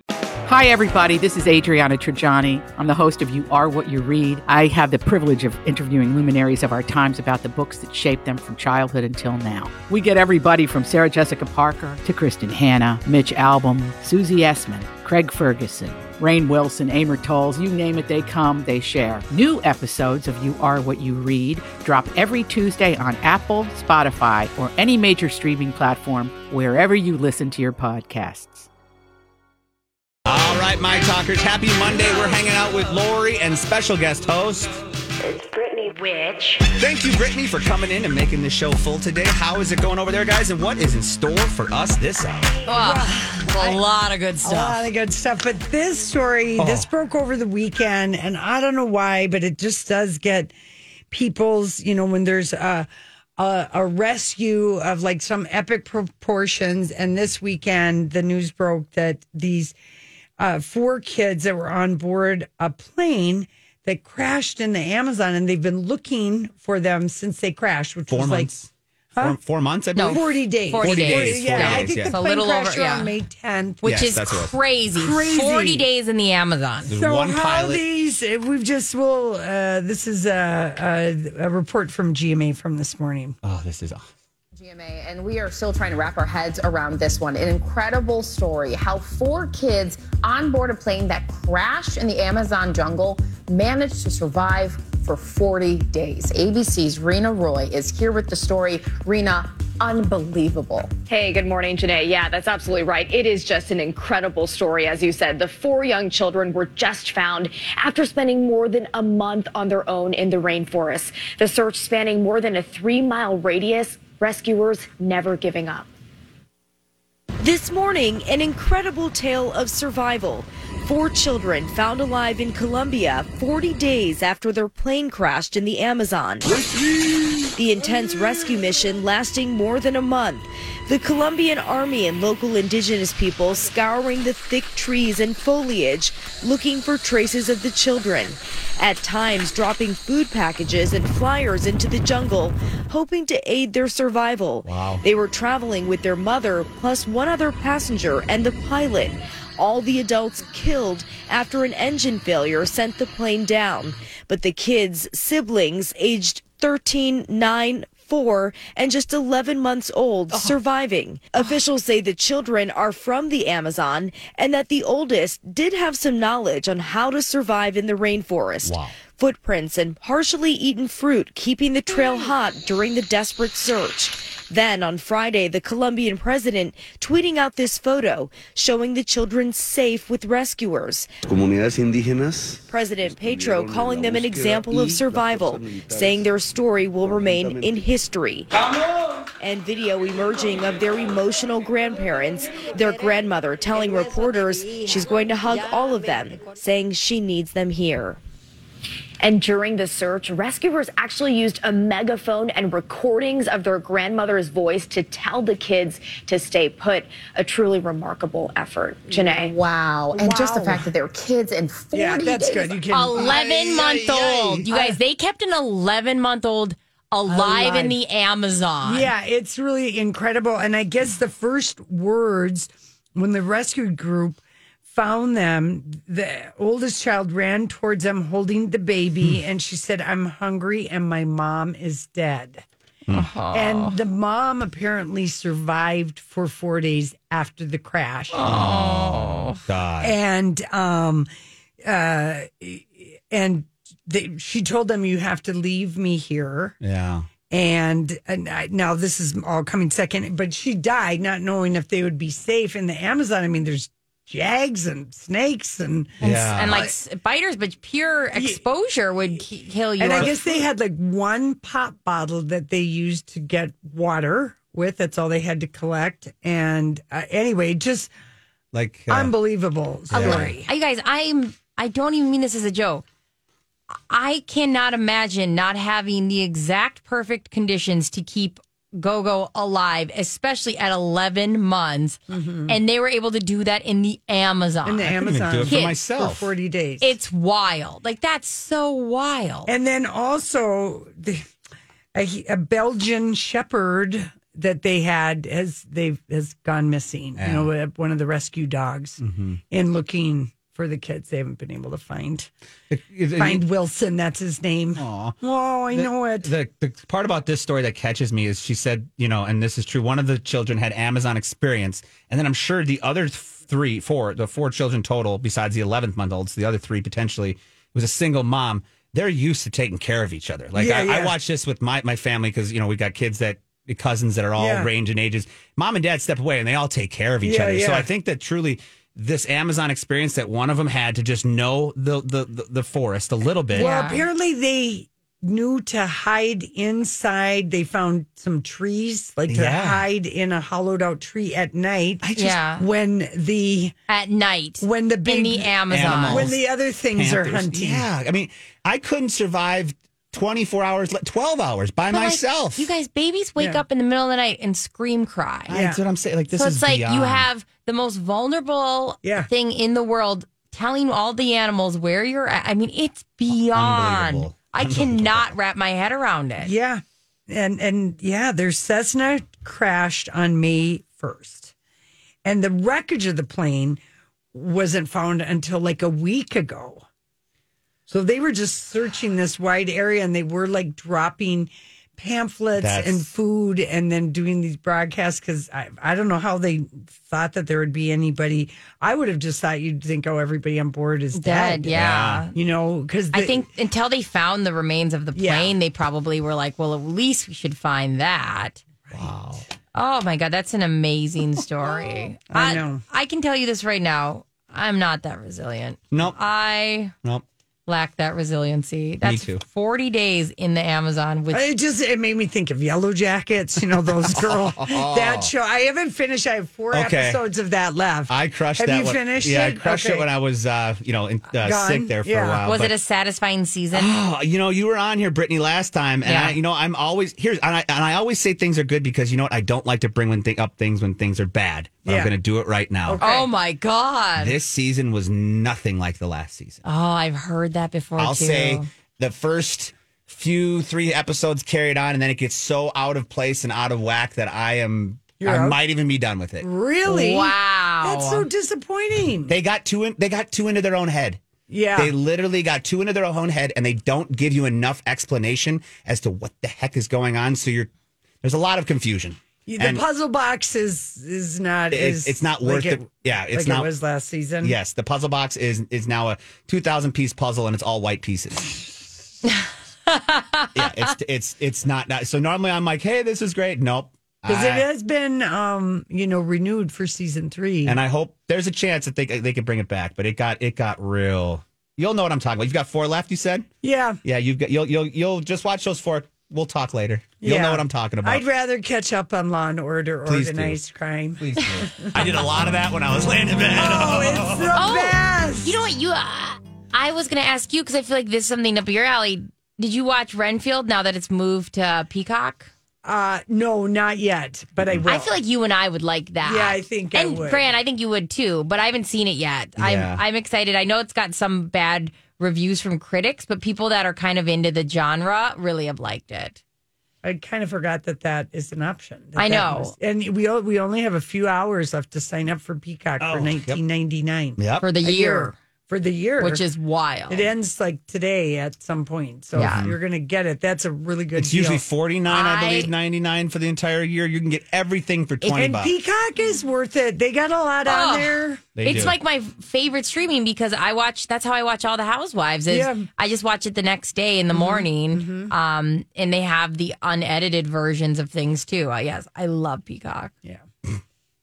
Hi, everybody. This is Adriana Trajani. I'm the host of You Are What You Read. I have the privilege of interviewing luminaries of our times about the books that shaped them from childhood until now. We get everybody from Sarah Jessica Parker to Kristen Hanna, Mitch Albom, Susie Essman, Craig Ferguson, Rain Wilson, Amor Tolls, you name it, they come, they share. New episodes of You Are What You Read drop every Tuesday on Apple, Spotify, or any major streaming platform wherever you listen to your podcasts. All right, my talkers. Happy Monday. We're hanging out with Lori and special guest host. It's Brittany Witch. Thank you, Brittany, for coming in and making this show full today. How is it going over there, guys? And what is in store for us this uh, hour? A lot of good A lot of good stuff. But this story, Oh. this broke over the weekend, and I don't know why, but it just does get people's, you know, when there's a, a, a rescue of like some epic proportions. And this weekend, the news broke that these uh, four kids that were on board a plane that crashed in the Amazon, and they've been looking for them since they crashed, which Four was months. Four, four months, I No. like believe. 40 days. 40 days. Yeah, 40 I days, think yes. the A plane little over- crashed yeah. on May 10th. Which Yes, is that's what- crazy. Crazy. 40 days in the Amazon. There's So one how pilot. these? eh, We've just well, uh, this is a, a, a report from GMA from this morning. oh, this is. GMA, and we are still trying to wrap our heads around this one. An incredible story how four kids on board a plane that crashed in the Amazon jungle managed to survive for 40 days. ABC's Rena Roy is here with the story. Rena, unbelievable. Hey, good morning, Janae. Yeah, that's absolutely right. It is just an incredible story. As you said, the four young children were just found after spending more than a month on their own in the rainforest. The search spanning more than a three mile radius, rescuers never giving up. This morning, an incredible tale of survival. Four children found alive in Colombia 40 days after their plane crashed in the Amazon. The intense rescue mission lasting more than a month. The Colombian army and local indigenous people scouring the thick trees and foliage looking for traces of the children. At times, dropping food packages and flyers into the jungle, hoping to aid their survival. They were traveling with their mother, plus one other passenger and the pilot. All the adults killed after an engine failure sent the plane down. But the kids, siblings aged 13, 9, 4, and just 11 months old surviving. Officials say the children are from the Amazon and that the oldest did have some knowledge on how to survive in the rainforest. Footprints and partially eaten fruit keeping the trail hot during the desperate search. Then on Friday, the Colombian president tweeting out this photo showing the children safe with rescuers. comunidades indígenas. President Petro calling them an La búsqueda example y of las survival, fuerzas militares. saying their story will remain in history. And video emerging of their emotional grandparents, their grandmother telling reporters she's going to hug all of them, saying she needs them here. And during the search, rescuers actually used a megaphone and recordings of their grandmother's voice to tell the kids to stay put. A truly remarkable effort. Janae. Wow. And just the fact that they were kids in 40 Yeah, that's days. good. You can. 11 month old. You guys, they kept an 11 month old alive in the Amazon. Yeah, it's really incredible. And I guess the first words when the rescue group found them, the oldest child ran towards them holding the baby and she said, I'm hungry and my mom is dead. And the mom apparently survived for four days after the crash. God. and um uh and they, she told them you have to leave me here Yeah. and, and I, now this is all coming second but she died not knowing if they would be safe in the amazon i mean there's jags and snakes and Yeah. And like s- biters, but pure exposure would ki- kill you. and i off. guess they had like one pop bottle that they used to get water with that's all they had to collect and uh, anyway just Like uh, Unbelievable story. You guys, I'm I don't even mean this as a joke. I cannot imagine not having the exact perfect conditions to keep Gogo alive, especially at 11 months. And they were able to do that in the Amazon. Mm-hmm. In the couldn't even Amazon do it for Kids. myself. for 40 days. It's wild. Like that's so wild. And then also the, a, a Belgian shepherd that they had has they has gone missing. You know, uh, one of the rescue dogs, and looking for the kids, they haven't been able to find It- it- find Wilson. That's his name. Oh, I know it. The, the part about this story that catches me is she said, you know, and this is true. One of the children had Amazon experience, and then I'm sure the other th- three, four, the four children total, besides the 11th month olds, the other three potentially was a single mom. They're used to taking care of each other. Like Yeah, I, I yeah. watch this with my my family because you know we got kids that cousins that are all Yeah. range and ages. Mom and dad step away and they all take care of each Yeah, other. So yeah. I think that truly. This Amazon experience that one of them had to just know the the, the, the forest a little bit. Well, apparently they knew to hide inside. They found some trees, like to Yeah. hide in a hollowed out tree at night. I just- Yeah. when the at night. when the in big the Amazon. animals. when the other things are Panthers. hunting. Yeah, I mean, I couldn't survive 24 hours, like, 12 hours by But, like, myself. you guys, babies wake Yeah. up in the middle of the night and scream cry. I- that's what I'm saying. Like this so is it's like you beyond- have the most vulnerable Yeah. thing in the world telling all the animals where you're at. I mean, it's beyond. Unbelievable. I cannot wrap my head around it. Yeah. And and yeah, their Cessna crashed on May 1st. And the wreckage of the plane wasn't found until like a week ago. So they were just searching this wide area and they were like dropping pamphlets That's- and food and then doing these broadcasts because I, I don't know how they thought that there would be anybody. I would have just thought you'd think, oh, everybody on board is dead. Dead, yeah. You know, because I think until they found the remains of the Yeah. plane, they probably were like, well, at least we should find that. Wow. Oh my God, that's an amazing story. I know. I can tell you this right now. I'm not that resilient. Nope. I nope. lack that resiliency. That's too. 40 days in the Amazon with It just it made me think of Yellow Jackets, you know those girl that show. I haven't finished. I have four Oh. Okay. episodes of that left. I crushed have that you one. finished yeah, it? I crushed it Okay. when I was, uh, you know, in, uh, Gone. sick there for Yeah. a while. Was but- it a satisfying season? Oh, you know, you were on here, Brittany, last time, and Yeah. I, you know, I'm always here's, and I, and I always say things are good because you know what, I don't like to bring when thi- up things when things are bad, but Yeah. I'm going to do it right now. Oh my god! This season was nothing like the last season. oh, I've heard that before. I'll too. say the first few three episodes carried on, and then it gets so out of place and out of whack that I am. I out? might even be done with it. Really? Wow. That's so disappointing. They got too in, they got too into their own head. yeah. They literally got too into their own head, and they don't give you enough explanation as to what the heck is going on. So you're there's a lot of confusion. the and- puzzle box is is not It- is it's not worth it. Yeah, it's like not- it was last season. Yes, the puzzle box is is now a two thousand piece puzzle, and it's all white pieces. yeah, it's it's it's not, not. So normally I'm like, hey, this is great. Nope, because it I- has been um you know renewed for season three. and I hope there's a chance that they they could bring it back. But it got it got real. You'll know what I'm talking about. You've got four left. You said, yeah. yeah. You've got you'll you'll you'll just watch those four. We'll talk later. You'll yeah. know what I'm talking about. I'd rather catch up on Law and Order, Please do. organized crime. Please do. I did a lot of that when I was laying in bed. Oh, it's the Oh, best. You know what? You, uh, I was going to ask you because I feel like this is something up your alley. Did you watch Renfield now that it's moved to Peacock? Uh, no, not yet, but I will. I feel like you and I would like that. Yeah, I think I and would. Fran, I think you would too, but I haven't seen it yet. Yeah. I'm I'm excited. I know it's got some bad reviews from critics, but people that are kind of into the genre really have liked it. I kind of forgot that that is an option. that I that know. was- and we o- we only have a few hours left to sign up for Peacock for Oh, yep. 1999 Yep. For the A year, for the year, which is wild. it ends like today at some point. So Yeah. if you're gonna get it. That's a really good. It's deal. usually forty nine, I, I- believe, ninety nine for the entire year. You can get everything for twenty and bucks. Peacock is worth it. They got a lot on Oh. there. They it's do. like my favorite streaming because I watch. That's how I watch all the Housewives. Is Yeah. I just watch it the next day in the Mm-hmm. morning, um, and they have the unedited versions of things too. Uh, yes, I love Peacock. Yeah.